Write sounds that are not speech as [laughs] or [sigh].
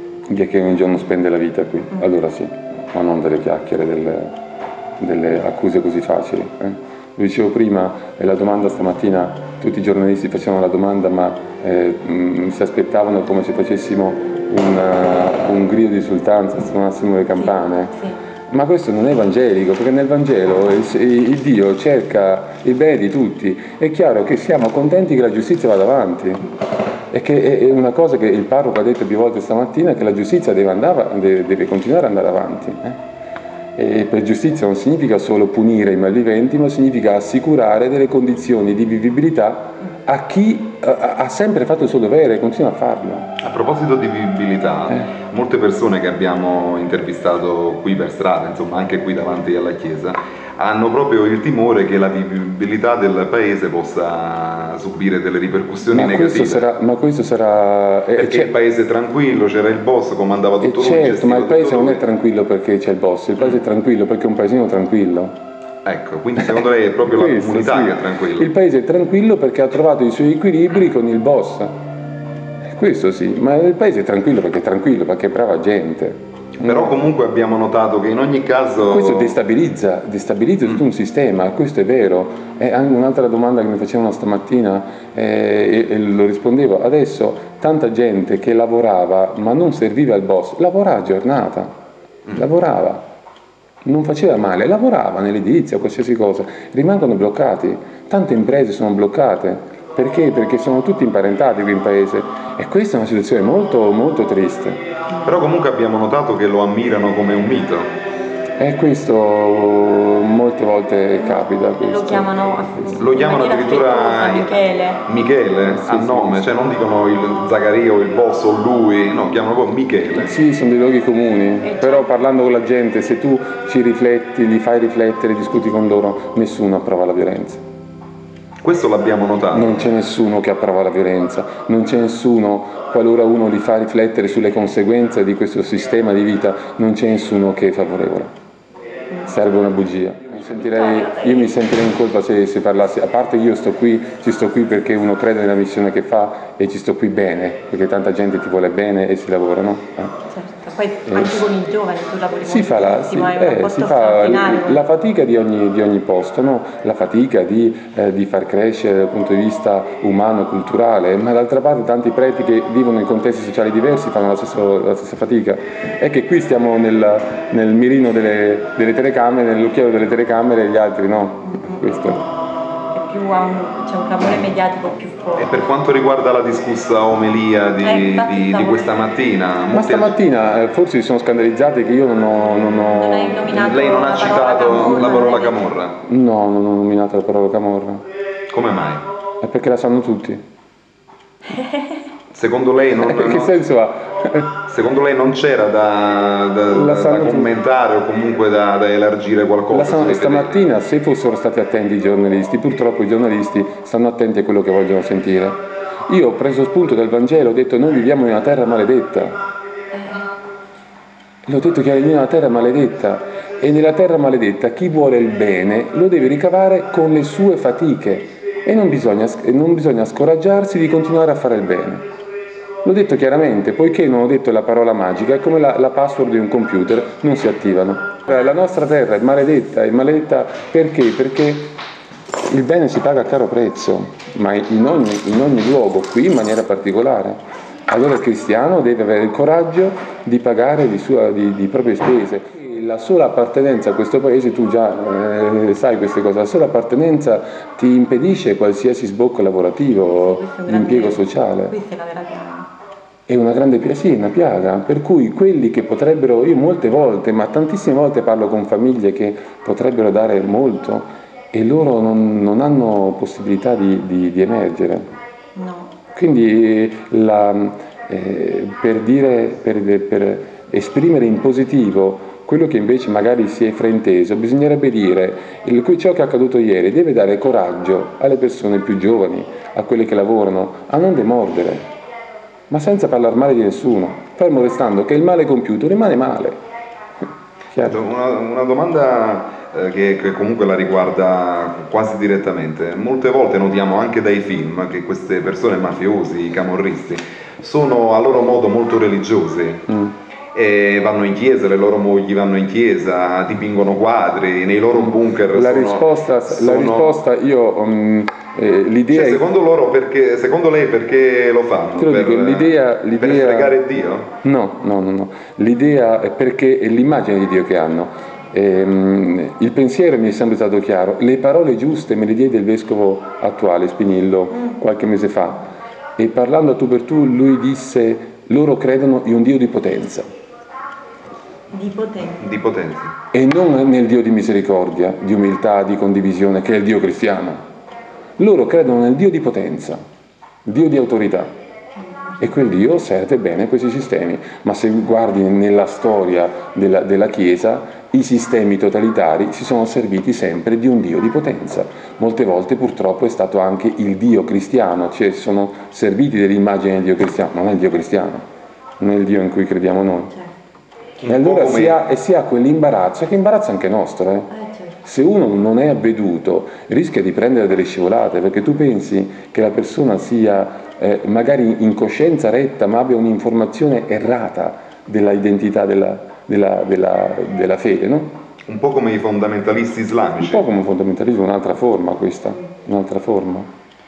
di chi un giorno spende la vita qui, allora sì, ma non delle chiacchiere, delle, delle accuse così facili. Eh? Lo dicevo prima, e la domanda stamattina, tutti i giornalisti facevano la domanda, ma eh, mh, si aspettavano come se facessimo una, un grido di esultanza, suonassimo le campane. Sì, sì. Ma questo non è evangelico, perché nel Vangelo il, il Dio cerca il bene di tutti. È chiaro che siamo contenti che la giustizia vada avanti. E che è una cosa che il parroco ha detto più volte stamattina, che la giustizia deve, andare, deve, deve continuare ad andare avanti. Eh? E per giustizia non significa solo punire i malviventi, ma significa assicurare delle condizioni di vivibilità a chi ha sempre fatto il suo dovere e continua a farlo. A proposito di vivibilità, Eh. molte persone che abbiamo intervistato qui per strada, insomma anche qui davanti alla chiesa, hanno proprio il timore che la vivibilità del paese possa subire delle ripercussioni Ma questo negative. sarà, ma questo sarà eh, Perché il paese è tranquillo, c'era il boss, comandava eh, tutto lui, certo, ma il paese non è tranquillo perché c'è il boss, il paese è tranquillo perché è un paesino tranquillo. Ecco, quindi secondo lei è [laughs] proprio la Questo, comunità sì. che è tranquilla. Il paese è tranquillo perché ha trovato i suoi equilibri con il boss. Questo sì, ma il paese è tranquillo perché è tranquillo, perché è brava gente. Però comunque abbiamo notato che in ogni caso... Questo destabilizza, destabilizza tutto un sistema, questo è vero. E anche un'altra domanda che mi facevano stamattina eh, e, e lo rispondevo, adesso tanta gente che lavorava ma non serviva al boss, lavorava a giornata, lavorava, non faceva male, lavorava nell'edilizia, qualsiasi cosa, rimangono bloccati, tante imprese sono bloccate. Perché? Perché sono tutti imparentati qui in paese e questa è una situazione molto, molto triste. Però comunque abbiamo notato che lo ammirano come un mito. E questo molte volte capita. Lo questo. chiamano, Lo chiamano in maniera addirittura Michele. Michele Sì, a sì, nome, sì. cioè non dicono il Zaccaria o il boss o lui, no, chiamano proprio Michele. Sì, sono dei luoghi comuni, Eh, però parlando con la gente, se tu ci rifletti, li fai riflettere, discuti con loro, nessuno approva la violenza. Questo l'abbiamo notato. Non c'è nessuno che approva la violenza, non c'è nessuno, qualora uno li fa riflettere sulle conseguenze di questo sistema di vita, non c'è nessuno che è favorevole. Serve una bugia. Sentirei- io mi sentirei in colpa se, se parlassi, a parte io sto qui, ci sto qui perché uno crede nella missione che fa e ci sto qui bene, perché tanta gente ti vuole bene e si lavora, no? Eh. Certo, poi anche con i giovani tu lavori Si fa, la, si, eh, si fa la fatica di ogni, di ogni posto, no? la fatica di, eh, di far crescere dal punto di vista umano culturale, ma d'altra parte tanti preti che vivono in contesti sociali diversi fanno la stessa, la stessa fatica. È che qui stiamo nel, nel mirino delle, delle telecamere, nell'occhiello delle telecamere e gli altri no. Questo. Più a un- c'è un clamore mediatico più forte. E per quanto riguarda la discussa omelia di, Eh, di- di questa mattina, Ma stamattina eh, forse si sono scandalizzati che io non ho... Non ho... Non lei non ha citato Camorra, la parola camorra. No, non ho nominato la parola camorra. Come mai? È perché la sanno tutti. [laughs] Secondo lei non, [laughs] che non- senso ha? secondo lei non c'era da, da- da- commentare o comunque da, da elargire qualcosa? Sulle stamattina se fossero stati attenti i giornalisti, purtroppo i giornalisti stanno attenti a quello che vogliono sentire. Io ho preso spunto dal Vangelo, ho detto noi viviamo in una terra maledetta. L'ho detto che è in una terra maledetta e nella terra maledetta chi vuole il bene lo deve ricavare con le sue fatiche e non bisogna, e non bisogna scoraggiarsi di continuare a fare il bene. L'ho detto chiaramente, poiché non ho detto la parola magica, è come la, la password di un computer, non si attivano. Eh, La nostra terra è maledetta, è maledetta perché? Perché il bene si paga a caro prezzo, ma in ogni, in ogni luogo, qui in maniera particolare. Allora il cristiano deve avere il coraggio di pagare di, sua, di, di proprie spese. La sola appartenenza a questo paese, tu già eh, sai queste cose, la sola appartenenza ti impedisce qualsiasi sbocco lavorativo, l'impiego sociale. È una grande piaga, sì, una piaga, per cui quelli che potrebbero, io molte volte, ma tantissime volte parlo con famiglie che potrebbero dare molto e loro non, non hanno possibilità di, di- di emergere. No. Quindi la- eh, per, dire, per, per esprimere in positivo quello che invece magari si è frainteso, bisognerebbe dire il- ciò che è accaduto ieri deve dare coraggio alle persone più giovani, a quelle che lavorano, a non demordere ma senza parlare male di nessuno, fermo restando che il male compiuto rimane male. [laughs] Chiaro? Una, una domanda eh, che, che, comunque la riguarda quasi direttamente. Molte volte notiamo anche dai film che queste persone mafiosi, i camorristi, sono a loro modo molto religiosi. Mm. E vanno in chiesa, le loro mogli vanno in chiesa, dipingono quadri, nei loro bunker. La, sono, risposta, sono... la risposta, io um, eh, l'idea. Cioè, secondo, loro perché, secondo lei perché lo fanno? Per, dico, l'idea, l'idea... per fregare Dio? No, no, no, no. L'idea è perché è l'immagine di Dio che hanno. Ehm, il pensiero mi è sempre stato chiaro, le parole giuste me le diede il vescovo attuale, Spinillo, qualche mese fa, e parlando a tu per tu lui disse loro credono in un Dio di potenza. Di potenza. Di potenza. E non nel Dio di misericordia, di umiltà, di condivisione, che è il Dio cristiano. Loro credono nel Dio di potenza, Dio di autorità. E quel Dio serve bene questi sistemi, ma se guardi nella storia della, della Chiesa, i sistemi totalitari si sono serviti sempre di un Dio di potenza. Molte volte purtroppo è stato anche il Dio cristiano, cioè sono serviti dell'immagine del Dio cristiano, ma non è il Dio cristiano, non è il Dio in cui crediamo noi. E allora si ha, e si ha quell'imbarazzo, che imbarazzo anche nostro, eh? eh certo. se uno non è avveduto rischia di prendere delle scivolate perché tu pensi che la persona sia eh, magari in coscienza retta ma abbia un'informazione errata della identità della, della, della, della fede, no? Un po' come i fondamentalisti islamici. Un po' come il fondamentalismo, un'altra forma questa, un'altra forma.